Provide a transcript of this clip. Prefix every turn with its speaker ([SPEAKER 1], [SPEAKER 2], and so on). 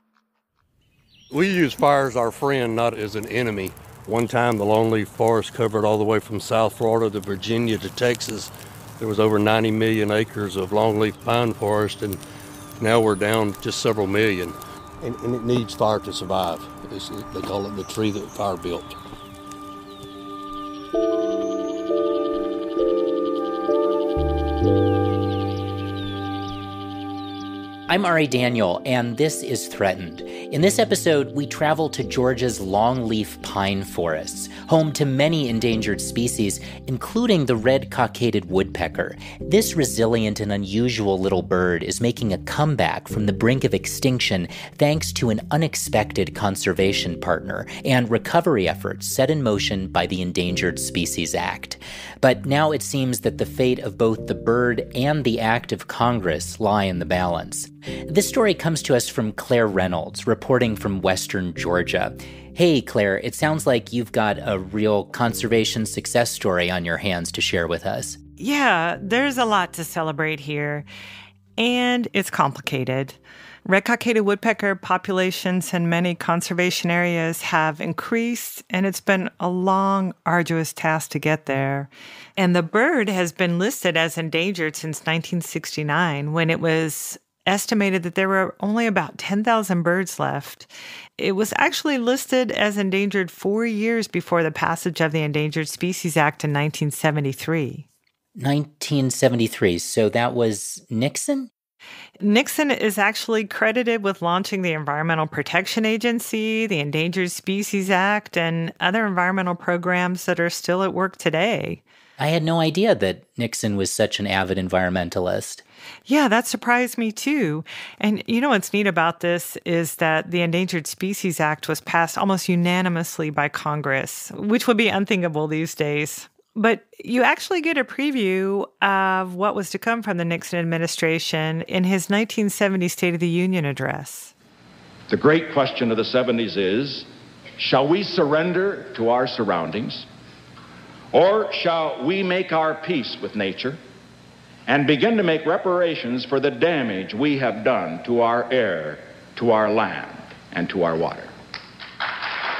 [SPEAKER 1] We use fire as our friend, not as an enemy. One time, the longleaf forest covered all the way from South Florida to Virginia to Texas. There was over 90 million acres of longleaf pine forest, and now we're down just several million. And, and it needs fire to survive. It's, they call it the tree that fire built.
[SPEAKER 2] I'm Ari Daniel, and this is Threatened. In this episode, we travel to Georgia's longleaf pine forests, home to many endangered species, including the red cockaded woodpecker. This resilient and unusual little bird is making a comeback from the brink of extinction thanks to an unexpected conservation partner and recovery efforts set in motion by the Endangered Species Act. But now it seems that the fate of both the bird and the act of Congress lie in the balance. This story comes to us from Claire Reynolds, reporting from Western Georgia. Hey, Claire, it sounds like you've got a real conservation success story on your hands to share with us.
[SPEAKER 3] Yeah, there's a lot to celebrate here, and it's complicated. Red cockaded woodpecker populations in many conservation areas have increased, and it's been a long, arduous task to get there. And the bird has been listed as endangered since 1969 when it was estimated that there were only about 10,000 birds left. It was actually listed as endangered four years before the passage of the Endangered Species Act in 1973.
[SPEAKER 2] 1973. So that was Nixon?
[SPEAKER 3] Nixon is actually credited with launching the Environmental Protection Agency, the Endangered Species Act, and other environmental programs that are still at work today.
[SPEAKER 2] I had no idea that Nixon was such an avid environmentalist.
[SPEAKER 3] Yeah, that surprised me too. And you know what's neat about this is that the Endangered Species Act was passed almost unanimously by Congress, which would be unthinkable these days. But you actually get a preview of what was to come from the Nixon administration in his 1970 State of the Union address.
[SPEAKER 4] The great question of the 70s is shall we surrender to our surroundings? Or shall we make our peace with nature and begin to make reparations for the damage we have done to our air, to our land, and to our water?